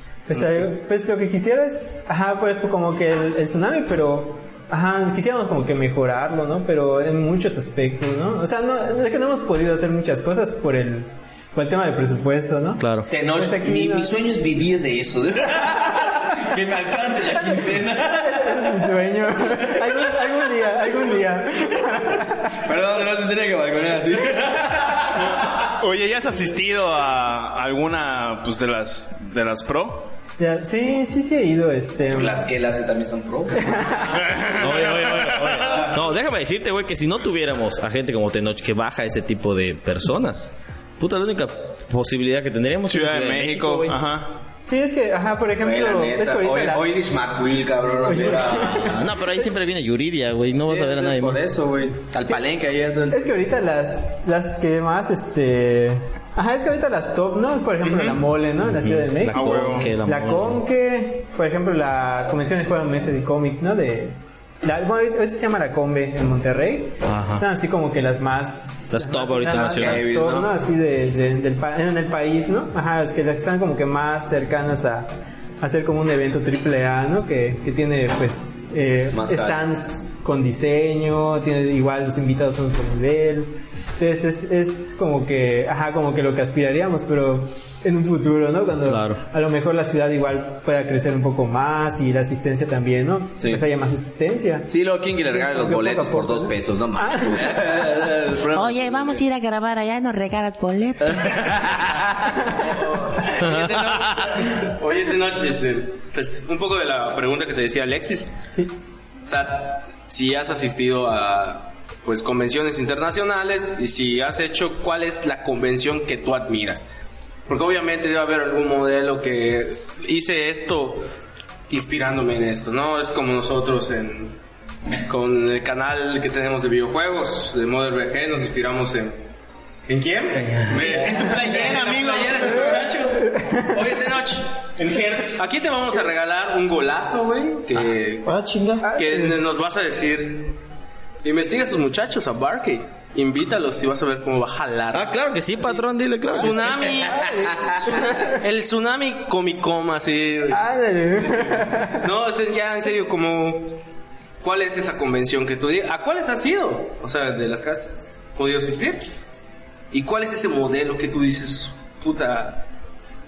Pues, eh, pues lo que quisiera es, ajá, pues como que el, el tsunami, pero, ajá, quisiéramos como que mejorarlo, ¿no? Pero en muchos aspectos, ¿no? O sea, no, es que no hemos podido hacer muchas cosas por el, por el tema del presupuesto, ¿no? Claro. Tenoch, Pues aquí mi, no- mi sueño es vivir de eso. que me alcance la quincena. Es mi sueño. algún, algún día, algún día. Perdón, no se tenía que balconear así. Oye, ¿ya has asistido a alguna pues de las de las pro? Ya, sí, sí, sí he ido, este... Las que él hace también son pro. Oye, oye, oye, oye. No, déjame decirte, güey, que si no tuviéramos a gente como Tenoch que baja ese tipo de personas, puta, la única posibilidad que tendríamos Ciudad es de México, güey. ajá. Sí, es que, ajá, por ejemplo, Güey, es la- Irish McQueen, cabrón. Oye, era- Ah, no, pero ahí siempre viene Yuridia, güey. No vas a ver a nadie por más. eso, güey. Al palenque ayer. Es que ahorita las, las que más, este... Ajá, es que ahorita las top, ¿no? Por ejemplo, la mole, ¿no? En la Ciudad de La México. La La Mole. Conque, por ejemplo, la convención de juego meses de cómic, ¿no? De... La, bueno, ahorita se llama la Combe en Monterrey. Ajá. Están así como que las más... Las top ahorita nacionales, ¿no? ¿no? Así de, de- del, en el país, ¿no? Ajá, es que las que están como que más cercanas a hacer como un evento triple A, ¿no? Que, que tiene, pues, eh, Más stands con diseño, tiene igual los invitados son otro nivel. Entonces es, es como que, ajá, como que lo que aspiraríamos, pero en un futuro, ¿no? Cuando Claro. a lo mejor la ciudad igual pueda crecer un poco más y la asistencia también, ¿no? Sí. Pues haya más asistencia. Sí, luego quién quiere regalar los Poco a boletos por dos pesos, no mames. Oye, vamos a ir a grabar allá y nos regalas boletos. Oye, de no- Oye, de noche, este, pues, un poco de la pregunta que te decía Alexis. Sí. O sea, si has asistido a pues convenciones internacionales y si has hecho cuál es la convención que tú admiras. Porque obviamente debe haber algún modelo que hice esto inspirándome en esto, ¿no? Es como nosotros en con el canal que tenemos de videojuegos de Modern VG nos inspiramos en ¿En quién? En tu playera, amigo. ese muchacho. Oye, de noche. En Hertz. Aquí te vamos a regalar un golazo, güey. Que, Ah, chinga. que nos vas a decir. Investiga a sus muchachos, a Barkey. Invítalos y vas a ver cómo va a jalar. Ah, claro que sí, patrón, dile, claro. que sí. Tsunami. el tsunami comicoma. Ándale. No, ya en serio, como. ¿Cuál es esa convención que tú digas? ¿A cuáles has ido? O sea, de las que has podido asistir. ¿Y cuál es ese modelo que tú dices, puta,